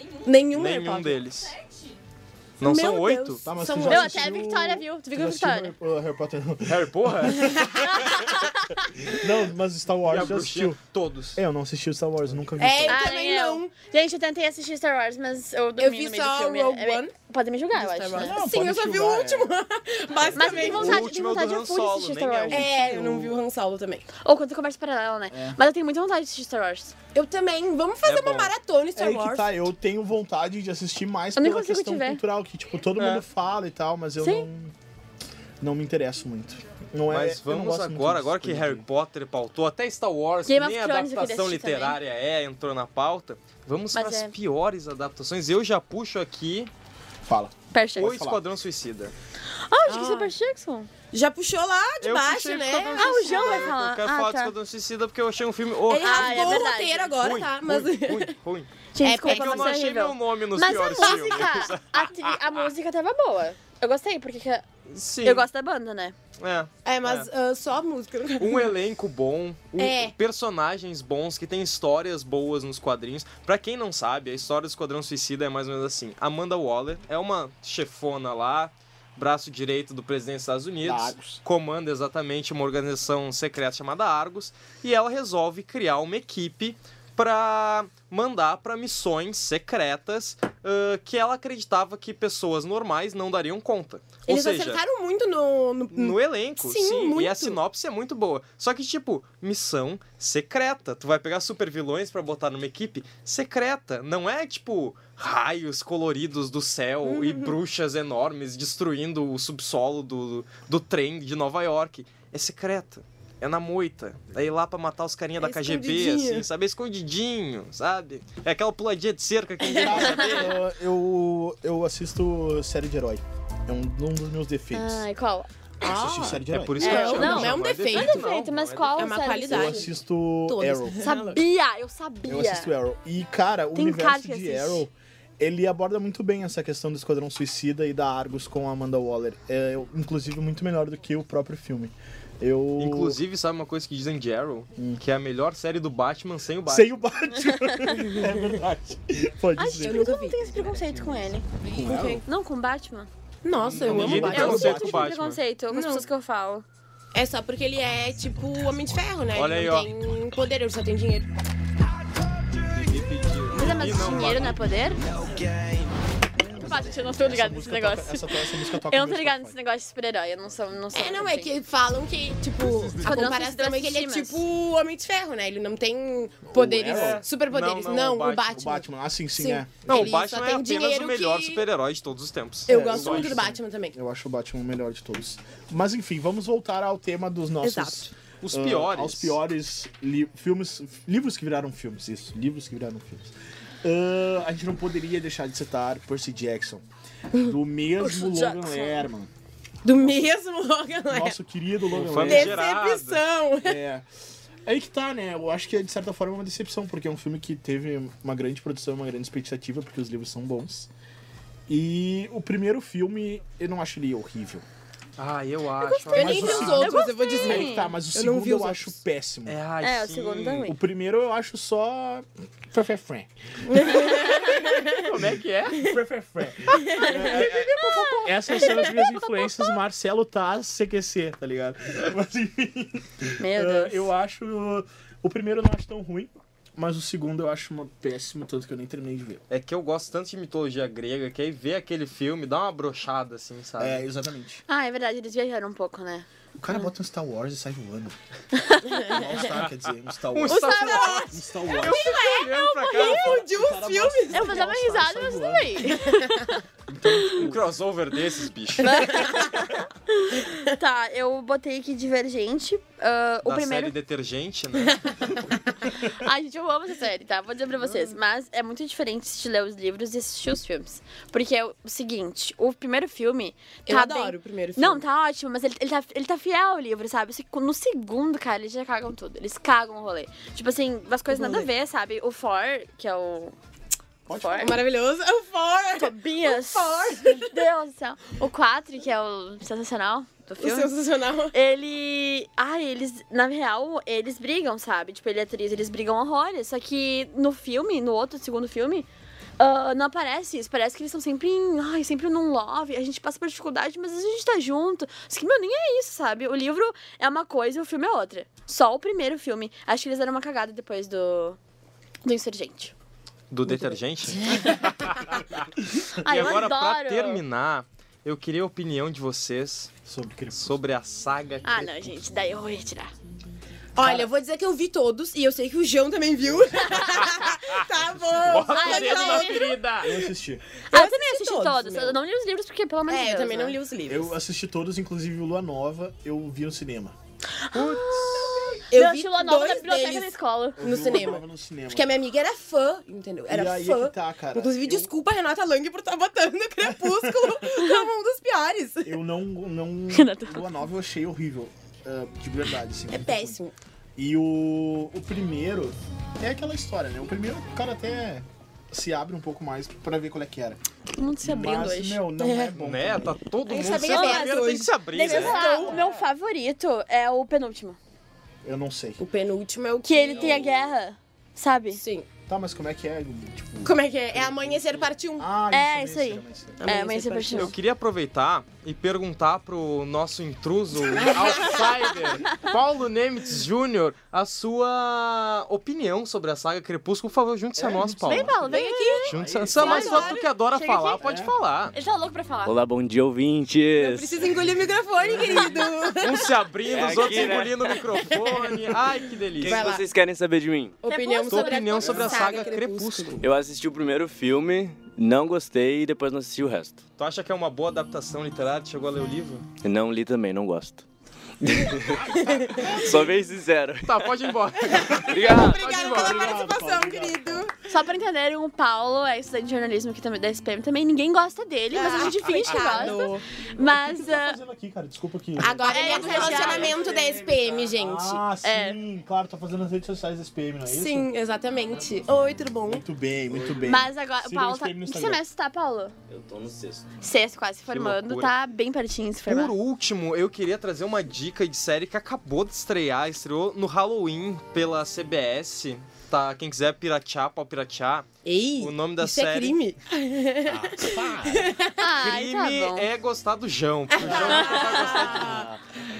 Nenhum, Harry Nenhum Potter. deles. Não Meu são Deus. oito? Tá, mas São tu Eu já Eu assistiu... até a Victoria viu. Tu tu viu já a assistiu Victoria? Harry- Harry Potter não. Harry Porra? Não, mas Star E a Wars já bruxinha? assistiu. Todos. É, eu não assisti o Star Wars, nunca vi. Star É, eu Wars. Ah, também nem eu. não. Gente, eu tentei assistir Star Wars, mas eu dormi Eu vi no meio do só o filme. Rogue É, é, One Podem me julgar, eu Star acho. Wars. né? Não, Sim, pode eu só vi o julgar, é. último. Mas eu Basicamente. tenho O vontade, último é o do tenho vontade Han de full de Solo, assistir nem Star é o Wars. É, eu não vi o Han Solo também. Ou quando conversa paralela, né? Mas eu tenho muita vontade de assistir Star Wars. Eu também. Vamos fazer É uma bom. maratona É Star aí Wars. que tá, eu tenho vontade de assistir mais Eu nem pela consigo questão te ver. cultural, que tipo, todo É. mundo fala e tal, mas eu Sim. não, não me interesso muito. Não é, Mas eu não vamos gosto muito agora, disso, agora que coisa Harry de- Potter pautou, até Star Wars, Game nem of a Thrones eu queria adaptação assistir literária é, entrou na pauta. Vamos Mas para as é. piores adaptações. Eu já puxo aqui Fala. Perchance. o Ah, Esquadrão Suicida. acho que isso é Percy Jackson. Ah. Já puxou lá de eu baixo, puxei né? Esquadrão Ah, o Suicida, João vai eu falar. quero Ah, falar do tá. Esquadrão Suicida porque eu achei um filme horrível. Ele Ah, é rasgou o verdade. roteiro agora, ruim, tá? Mas... ruim, ruim, ruim. Gente, É, desculpa, Percy Eu mas não é achei meu horrível. nome nos Mas piores a filmes. música, a, tri- a música tava boa. Eu gostei, porque que- Sim. eu gosto da banda, né? É. É, mas ah, só a música. um elenco bom, um- É. personagens bons que tem histórias boas nos quadrinhos. Pra quem não sabe, a história do Esquadrão Suicida é mais ou menos assim: Amanda Waller é uma chefona lá, braço direito do presidente dos Estados Unidos, Da Argos. comanda exatamente uma organização secreta chamada Argos, e ela resolve criar uma equipe para mandar para missões secretas ah, que ela acreditava que pessoas normais não dariam conta. Eles Ou seja, acertaram muito no. no- no elenco, Hum. Sim, sim, e a muito. sinopse é muito boa. Só que, tipo, missão secreta. Tu vai pegar super vilões pra botar numa equipe secreta. Não é, tipo, raios coloridos do céu e Uhum. bruxas enormes destruindo o subsolo do, do trem de Nova York. É secreta. É na moita. Daí lá pra matar os carinha É da KGB, escondidinho. assim, sabe? É escondidinho, sabe? É aquela puladinha de cerca que ninguém quer saber. Cara, eu, eu assisto série de herói. É um, um dos meus defeitos. Ai, qual? Eu Ah. assisto série de É herói. por isso É, que eu chamo. não, é um defeito. Não é defeito, mas qual É uma série qualidade. Eu você assiste? assisto Todas. Arrow. Sabia, eu sabia. Eu assisto Arrow. E, cara, o Tem cara universo que de assiste. Arrow, ele aborda muito bem essa questão do Esquadrão Suicida e da Argos com a Amanda Waller. É, eu- inclusive, muito melhor do que o próprio filme. Eu... Inclusive, sabe uma coisa que dizem de Arrow? Que é a melhor série do Batman sem o Batman. Hum. Sem o Batman. é verdade. Pode Ai, ser. gente, por que eu não tenho esse preconceito com ele? Com quem? Não, com Batman. Nossa, eu amo Ninguém tem o Batman. Eu preconceito sinto com de Batman. preconceito com as Não. pessoas que eu falo. É só porque ele é tipo o Homem de Ferro, né? Olha ele aí, ó. não tem poder, ele só tem dinheiro. Mas é, mas dinheiro não é poder? Pá, Ah, gente, eu não tô ligado nesse música negócio. toca- essa, essa música toca Eu não no tô meu ligado nesse Spotify. negócio de super-herói, eu não sou, não sou. assim. É, não, é que falam que, tipo, a Esquadrão comparação é que ele é Suicida, tipo o Homem de Ferro, né? Ele não tem poderes, Arrow? superpoderes. é. Não, Não, não, o o Batman. O Batman, ah, sim, sim, Sim. é. Não, Ele o só Batman é tem apenas o dinheiro melhor que- super-herói de todos os tempos. Eu É, gosto eu muito gosto do Batman também. Eu acho o Batman o melhor de todos. Mas enfim, vamos voltar ao tema dos nossos. Exato. Os ah, piores. aos piores li- filmes. Livros que viraram filmes, isso. Livros que viraram filmes. Ah, a gente não poderia deixar de citar Percy Jackson. Do mesmo Logan Jackson. Lerman. Do mesmo Logan Lerman. Nosso querido Logan fã Lerman. de- Decepção. É. Aí que tá, né? Eu acho que é, de certa forma é uma decepção, porque é um filme que teve uma grande produção, uma grande expectativa, porque os livros são bons. E o primeiro filme, eu não acho ele horrível. Ah, eu acho. Eu Mas nem o vi os segundo- outros, eu vou Aí dizer. que tá, mas o Eu não segundo vi eu os acho outros. péssimo. É, ai, É, o sim. segundo é ruim. O primeiro eu acho só. Fé, fé, fé. Como é que é? Fé, fé, fé. Essas são as minhas influências, Marcelo Taz, CQC, tá ligado? Mas enfim, Meu eh, Deus. eu acho. O primeiro eu não acho tão ruim, mas o segundo eu acho uma péssima, tanto que eu nem terminei de ver. É que eu gosto tanto de mitologia grega que aí ver aquele filme dá uma brochada, assim, sabe? É, exatamente. Ah, é verdade, eles viajaram um pouco, né? O cara bota um Star Wars e sai voando. All Star, quer dizer, um Star Um Wars. Star Wars. Um Star Wars. Eu fico olhando pra cara. Confundiu os filmes. Eu vou dar uma Nossa, risada, sai mas voando. também. Então, tipo, Um crossover desses, bicho. Tá, eu botei aqui Divergente. ah, o da primeiro. série Detergente, né? né? Ai, gente, eu amo essa série, tá? Vou dizer pra vocês. Mas é muito diferente de ler os livros e assistir os filmes. Porque é o seguinte: o primeiro filme. Eu tá bem- adoro o primeiro filme. Não, tá ótimo, mas ele, ele, tá, ele tá fiel ao livro, sabe? Se- No segundo, cara, eles já cagam tudo. Eles cagam o rolê. Tipo assim, as coisas nada a ver, sabe? O For, que é o. Pode For. Maravilhoso. É O Ford. Tobias. Meu Deus do céu. O 4, que é o sensacional do O filme. sensacional. Ele. Ah, eles. Na real, eles brigam, sabe? Tipo, ele e a atriz, eles brigam horrores. Só que no filme, no outro, segundo filme. ah, não aparece isso, parece que eles estão sempre em. Ai, sempre num love. A gente passa por dificuldade, mas a gente tá junto. Só que, meu, nem é isso, sabe? O livro é uma coisa e o filme é outra. Só o primeiro filme. Acho que eles deram uma cagada depois do. Do Insurgente. Do Detergente? Ai, e eu agora, pra adoro. terminar, eu queria a opinião de vocês Sobre Crepúsculo. sobre a saga Ah, não, gente, daí eu vou retirar. Olha, eu vou dizer que eu vi todos e eu sei que o João também viu. tá bom. Ah, eu, também- querida! Eu assisti. Ah, eu também assisti todos, todos. meu. Eu não li os livros porque, pelo amor de É, Deus. eu também né? não li os livros. Eu assisti todos, inclusive o Lua Nova, eu vi no cinema. Eu Eu, vi assisti Lua Nova na dois biblioteca da deles, escola. Eu vi No o Lua cinema. Nova No cinema. porque a minha amiga era fã, entendeu? Era e aí fã. É que tá, cara. Inclusive, eu, desculpa a Renata Lang por estar botando Crepúsculo como um dos piores. Eu não. não Renata. Lua Nova eu achei horrível. ah, de verdade, assim. É muito péssimo. ruim. E o, o primeiro. É aquela história, né? O primeiro, o cara até se abre um pouco mais pra ver qual é que era. Todo mundo Tá se abrindo Mas, hoje. meu, não é, bom. Né? Tá também. todo Ele mundo. tá bem é Sexta-feira aberto tem hoje. que se abrir. Deixa eu né? falar, o meu favorito é o penúltimo. Eu não sei. O penúltimo é o Que ele tem a guerra, sabe? Sim. Tá, mas como é que é? Tipo, Como é que é? É amanhecer parte 1. Ah, É, é isso aí. isso aí. É, amanhecer parte Eu queria aproveitar e perguntar pro nosso intruso, o outsider, Paulo Nemitz Jr., a sua opinião sobre a saga Crepúsculo. Por favor, junte-se É, a nós, Paulo. Vem, Paulo, vem aqui. Junte-se a nós. Mas só tu que adora Chega falar, aqui. pode É. falar. Ele tá louco pra falar. Olá, bom dia, ouvintes. Precisa engolir o microfone, querido. Um se abrindo, É os outros aqui, né? engolindo o microfone. Ai, que O que delícia. Vai lá. vocês querem saber de mim? opinião Sua sobre, opinião sobre a saga Crepúsculo. Eu assisti o primeiro filme, não gostei e depois não assisti o resto. Tu acha que é uma boa adaptação literária? Tu chegou a ler o livro? Não li também, não gosto. Sou bem sincero. Tá, pode ir embora. Obrigado. Obrigada Pode ir pela embora. participação, Paulo, obrigado, querido. Só pra entenderem, o Paulo é estudante de jornalismo aqui também da SPM também. Ninguém gosta dele, é mas Ah, Ah, a gente finge que Coitado. gosta. Mas. O que você tá ah, fazendo aqui, cara? Desculpa que... Agora ele é do É, estagiário. relacionamento da SPM, gente. Ah, sim, É. claro, tá fazendo as redes sociais da SPM, não é isso? Sim, exatamente. Oi, tudo bom? Muito bem, muito bem. mas agora, Siga Paulo o tá. SPM no Que Instagram. semestre tá, Paulo? Eu tô no sexto. Sexto, quase se formando. loucura. Tá bem pertinho de se formar. Por último, eu queria trazer uma dica de série que acabou de estrear, estreou no Halloween pela CBS. Tá, quem quiser piratear, pode piratear. Ei, O nome da isso é série. crime. Ah, Ai, tá Crime bom. é gostar do João. porque O João não vai gostar de mim.